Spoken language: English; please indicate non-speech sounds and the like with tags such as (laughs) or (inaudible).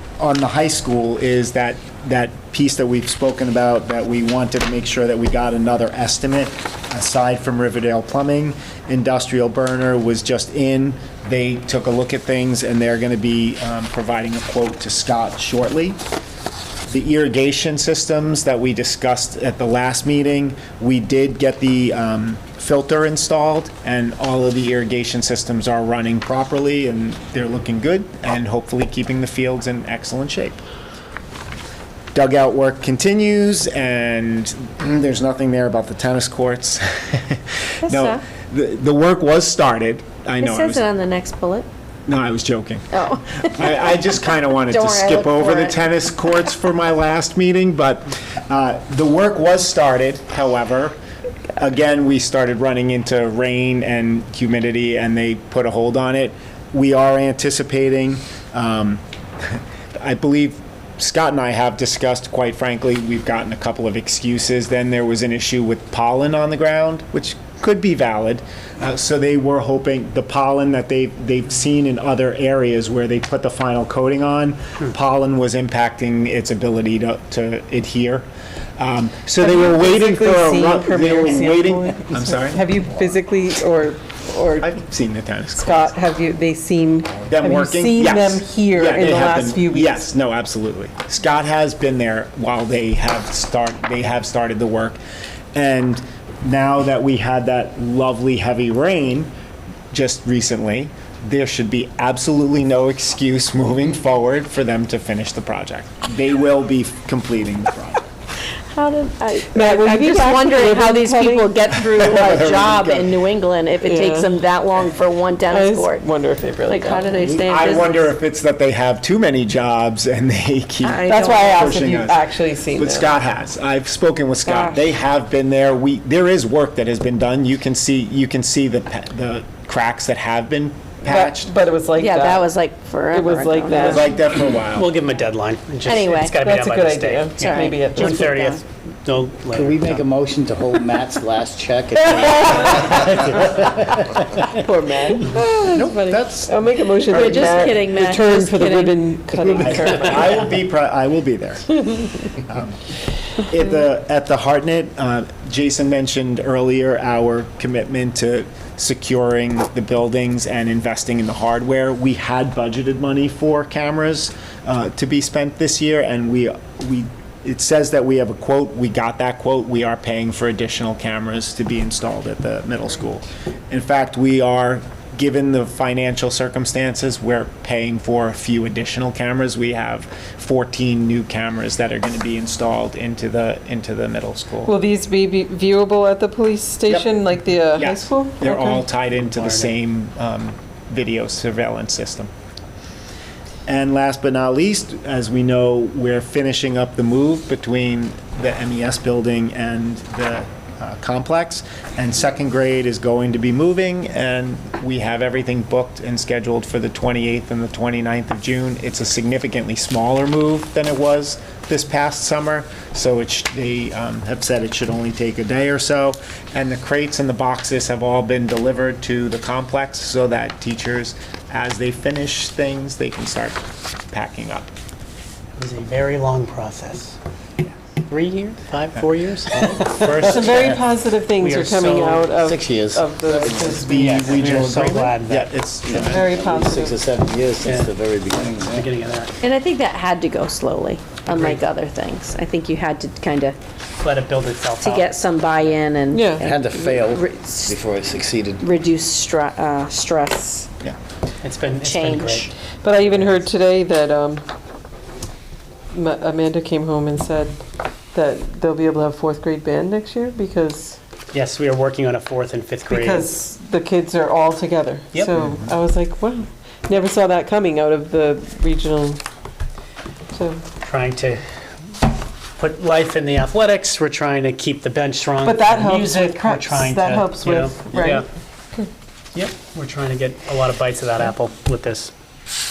on the high school is that, that piece that we've spoken about, that we wanted to make sure that we got another estimate, aside from Riverdale Plumbing. Industrial Burner was just in, they took a look at things, and they're gonna be um, providing a quote to Scott shortly. The irrigation systems that we discussed at the last meeting, we did get the um, filter installed, and all of the irrigation systems are running properly, and they're looking good, and hopefully keeping the fields in excellent shape. Dugout work continues, and mm, there's nothing there about the tennis courts. (laughs) Yes, No, sir. the, the work was started. I It know, I says it was, on the next bullet. no, I was joking. (laughs) Oh, I, I just kind of wanted to Don't worry, I skip looked over for the it. tennis courts for my last meeting, but uh, the work was started, however. Again, we started running into rain and humidity, and they put a hold on it. We are anticipating, um, I believe Scott and I have discussed, quite frankly, we've gotten a couple of excuses. Then there was an issue with pollen on the ground, which could be valid. Uh, so they were hoping the pollen that they, they've seen in other areas where they put the final coating on, pollen was impacting its ability to, to adhere. Um, so they were waiting for a Physically run. seen They were Premier waiting. sample? I'm sorry. Have you physically, or, or I've seen the tennis court. Scott, have you, they seen, them have you working. seen Yes. them here Yeah, in they the have last been- few weeks? Yes, no, absolutely. Scott has been there while they have start, they have started the work. And now that we had that lovely heavy rain just recently, there should be absolutely no excuse moving forward for them to finish the project. They will be completing the project. how did, I, Matt, were I'm you just back from wondering how these ribbon people get through a job go. in New England if it takes Yeah. them that long for one I tennis just court. wonder if they really Like, how got do it. they stay in I business? wonder if it's that they have too many jobs and they keep. I That's why I asked if pushing you've us. actually seen them. But Scott has. I've spoken with Scott. Gosh. They have been there. We, there is work that has been done. You can see, you can see the, pa- the cracks that have been But, patched. but it was like Yeah, that. that was like forever. was ago. like that. It's like that for a while. We'll give them a deadline. It's just- Anyway. It's gotta be That's done a by good the state. idea. all right. Maybe at Just June the keep going. thirtieth, no later. Can we make a motion to hold Matt's last check? poor man. Nope, that's, I'll make a motion. We're that just Matt kidding, Matt, Return just for the kidding. ribbon cutting ceremony. I will be, pri- I will be there. Um, At the, at the Hartnett, uh, Jason mentioned earlier our commitment to securing the buildings and investing in the hardware. We had budgeted money for cameras uh, to be spent this year, and we, we, it says that we have a quote, we got that quote, we are paying for additional cameras to be installed at the middle school. In fact, we are given the financial circumstances, we're paying for a few additional cameras. We have 14 new cameras that are going to be installed into the, into the middle school. Will these be be viewable at the police station, like the uh, high Yes, school? They're Okay. all tied into the same um, video surveillance system. And last but not least, as we know, we're finishing up the move between the MES building and the uh, complex. And second grade is going to be moving, and we have everything booked and scheduled for the 28th and the 29th of June. It's a significantly smaller move than it was this past summer, so it, sh- they um, have said it should only take a day or so. And the crates and the boxes have all been delivered to the complex so that teachers as they finish things, they can start packing (laughs) up. It was a very long process. Three years, five, four years? First, uh, Some very positive things We are are coming so- out of. six years. Of the, this the Yes, we regional are so agreement. glad that- Yeah, it's, very Six or positive. seven years since the very beginning. yeah. Beginning of that. And I think that had to go slowly, unlike other things. I think you had to kind of, Let it build itself to out. get some buy-in and. Yeah. It had to fail Re- before it succeeded. Reduce stra- uh, stress, yeah. It's been, it's been change. great. But I even heard today that um, Ma- Amanda came home and said that they'll be able to have fourth grade band next year because Yes, we are working on a fourth and fifth grade. because the kids are all together. Yep. So I was like, wow, never saw that coming out of the regional. So, Trying to put life in the athletics. We're trying to keep the bench strong. But that for helps music. with We're preps. trying That to, helps you know, with- right. yeah. Yep, we're trying to get a lot of bites of that apple with this.